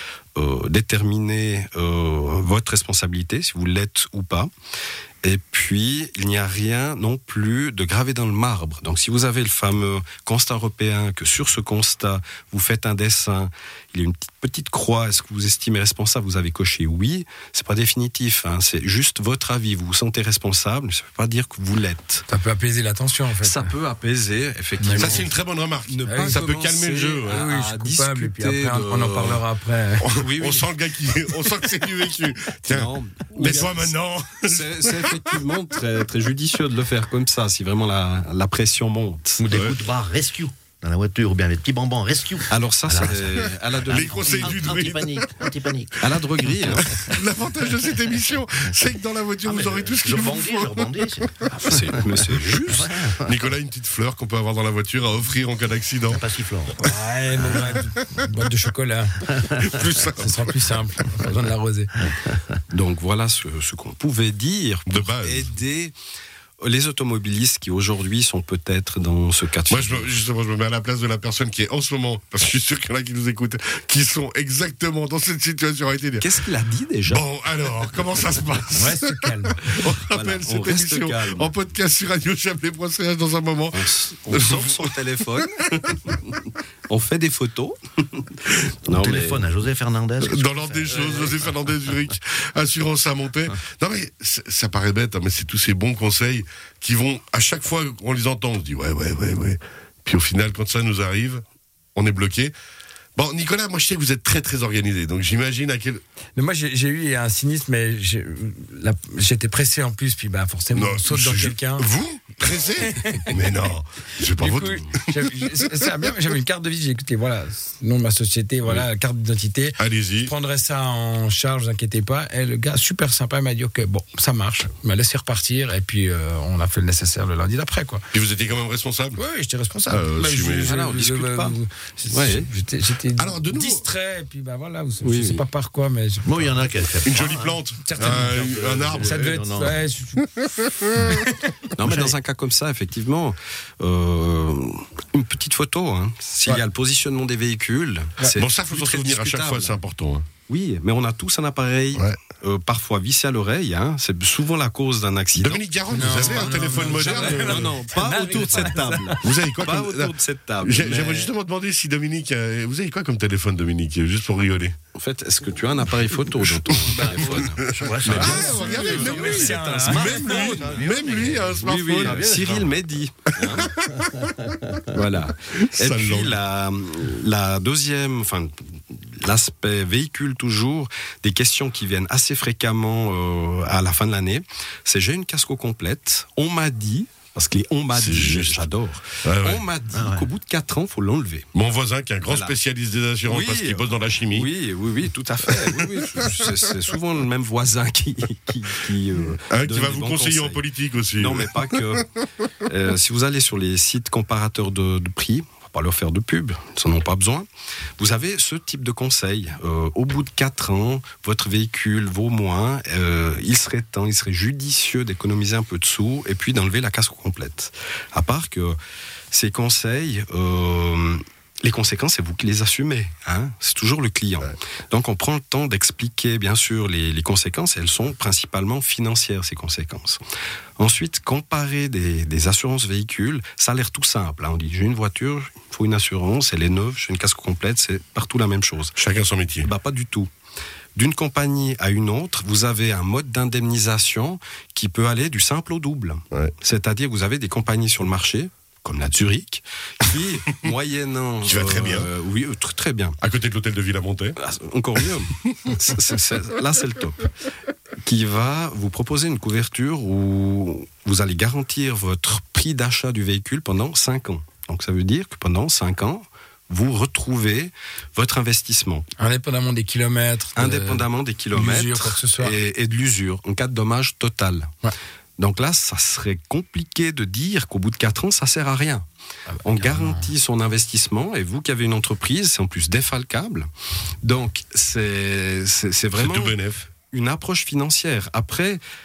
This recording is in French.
euh, déterminer euh, votre responsabilité, si vous l'êtes ou pas. Et puis, il n'y a rien non plus de gravé dans le marbre. Donc, si vous avez le fameux constat européen, que sur ce constat, vous faites un dessin, il y a une petite, petite croix, est-ce que vous estimez responsable Vous avez coché oui. C'est pas définitif, hein, c'est juste votre avis. Vous vous sentez responsable, mais ça ne veut pas dire que vous l'êtes. Ça peut apaiser la tension, en fait. Ça peut apaiser, effectivement. Mais Ça, c'est une très bonne remarque. Ne Ah pas oui, ça peut commencer calmer le jeu, ouais. Ah à- oui, je suis à coupable, et puis après, discuter de- on en parlera après. Oui, oui. On sent le gars qui. On sent que c'est du vécu. Tiens, Non. mets-toi maintenant. C'est c'est effectivement très, très judicieux de le faire comme ça, si vraiment la, la pression monte. Ou des Ouais. coups de barre rescue dans la voiture, ou bien les petits bonbons rescue. Alors ça, Alors, c'est à la Les droguerie. conseils du druide. Anti-panique, anti-panique. À la droguerie. hein. L'avantage de cette émission, c'est que dans la voiture, Ah, mais vous aurez tout ce je qu'il vous rebondis, je faut. rebondis. c'est- C'est mais c'est juste. Nicolas, une petite fleur qu'on peut avoir dans la voiture à offrir en cas d'accident. Pas sifflant. Ouais, mais ouais, une boîte de chocolat, Plus simple. ce sera plus simple. Pas besoin de l'arroser. Donc voilà ce, ce qu'on pouvait dire De base. aider les automobilistes qui aujourd'hui sont peut-être dans ce cas de Moi, je figure. me, justement, je me mets à la place de la personne qui est en ce moment, parce que je suis sûr qu'il y en a qui nous écoutent, qui sont exactement dans cette situation. Arrêtez de dire. Qu'est-ce qu'il a dit déjà Bon, alors, comment ça se passe Reste calme. On rappelle Voilà, on cette reste émission calme. en podcast sur Radio Chablais.ch dans un moment. On s- On sort son téléphone, on fait des photos. Non, Au mais- téléphone à José Fernandez. qu'est-ce Dans que l'ordre tu des choses, José Fernandez Zurich, assurance à monter. Non mais c'est- ça paraît bête, hein, mais c'est tous ces bons conseils qui vont à chaque fois qu'on les entend, on se dit ouais ouais ouais ouais. Puis au final, quand ça nous arrive, on est bloqué. Bon, Nicolas, moi je sais que vous êtes très très organisé, donc j'imagine à quel. Mais moi, j'ai j'ai eu un cynisme, mais j'ai- la- j'étais pressé en plus, puis bah, forcément, on saute dans je- quelqu'un. Vous pressé Mais non, c'est pas Du votre. coup, j'avais- j'ai- c'est- c'est bien, j'avais une carte de visite, j'ai écouté, voilà, nom de ma société, voilà, carte d'identité. Je Allez-y. prendrai ça en charge, vous inquiétez pas. Et le gars, super sympa, il m'a dit, ok, bon, ça marche. Il m'a laissé repartir, et puis euh, on a fait le nécessaire le lundi d'après, quoi. Et vous étiez quand même responsable. Oui, j'étais responsable. Euh, Bah, si, mais- Voilà, on discute pas. je- Ouais. J'étais, j'étais Alors, de nouveau- distrait, et puis bah voilà, vous- je Oui, sais oui. pas par quoi, mais. je- Bon, il y en a qui fait. Une Ah, jolie plante, Certainement. un, un arbre. Ça devait non, être. non. ouais, je- je- Non, mais J'avais- dans un cas comme ça, effectivement, euh, une petite photo. hein. S'il Ouais. y a le positionnement des véhicules, c'est Bon, ça faut s'en très souvenir à chaque fois, discutable. c'est important. hein. Oui, mais on a tous un appareil, Ouais. euh, parfois vissé à l'oreille. hein. C'est souvent la cause d'un accident. Dominique Garonne, Non, vous avez un non, téléphone non, moderne jamais. non, non, Ça pas n'arrive autour de pas. cette table. Vous avez quoi Pas comme... autour de cette table. J'ai- Mais- J'aimerais justement demander si Dominique, euh, vous avez quoi comme téléphone, Dominique, euh, juste pour rigoler En fait, est-ce que tu as un appareil photo dans ton téléphone Je vois ça. Ah, regardez, Non, même mais lui, c'est un même lui, même lui a un Oui, smartphone. oui, Ah, bien, Cyril d'accord. Mehdi. hein. voilà. Et Hein Sale puis langue. la, la deuxième, enfin, l'aspect véhicule toujours, des questions qui viennent assez fréquemment euh, à la fin de l'année, c'est j'ai une casco complète, on m'a dit, parce que les on m'a C'est dit, juste. j'adore, Ouais, ouais. on m'a dit Ah ouais. qu'au bout de 4 ans, faut l'enlever. Mon voisin qui est un grand Voilà. spécialiste des assurances Oui. euh, parce qu'il bosse dans la chimie. Oui, oui, oui, tout à fait. Oui, oui, c'est- c'est souvent le même voisin qui, qui, qui, euh, Hein, qui donne va des vous bons conseiller en conseils. politique aussi. Non, mais pas que. Euh, si vous allez sur les sites comparateurs de, de prix, on va pas leur faire de pub, ils n'en ont pas besoin. Vous avez ce type de conseil. Euh, au bout de 4 ans, votre véhicule vaut moins. euh, il serait temps, il serait judicieux d'économiser un peu de sous et puis d'enlever la casque complète. À part que ces conseils. euh, les conséquences, c'est vous qui les assumez. hein. c'est toujours le client. Donc, on prend le temps d'expliquer, bien sûr, les, les conséquences. Elles sont principalement financières, ces conséquences. Ensuite, comparer des, des assurances véhicules, ça a l'air tout simple. hein. On dit j'ai une voiture, il faut une assurance, elle est neuve, j'ai une casque complète, c'est partout la même chose. Chacun son métier. Bah, pas du tout. D'une compagnie à une autre, vous avez un mode d'indemnisation qui peut aller du simple au double. Ouais. C'est-à-dire, vous avez des compagnies sur le marché, comme la de Zurich, qui, moyennant. Qui va très bien. euh, oui, euh, tr- très bien. À côté de l'hôtel de Villa Montaigne. Ah, Encore mieux. C'est- c'est- c'est- là, c'est le top. Qui va vous proposer une couverture où vous allez garantir votre prix d'achat du véhicule pendant 5 ans. Donc, ça veut dire que pendant 5 ans, vous retrouvez votre investissement, Indépendamment des kilomètres. de- indépendamment des l'usure, Euh, quoi que kilomètres ce soit. et, et de l'usure, en cas de dommage total. Ouais. Donc là, ça serait compliqué de dire qu'au bout de 4 ans, ça sert à rien. Ah bah, On carrément. garantit son investissement et vous qui avez une entreprise, c'est en plus défalcable. Donc c'est c'est- c'est C'est vraiment tout bénef. une approche financière. Après,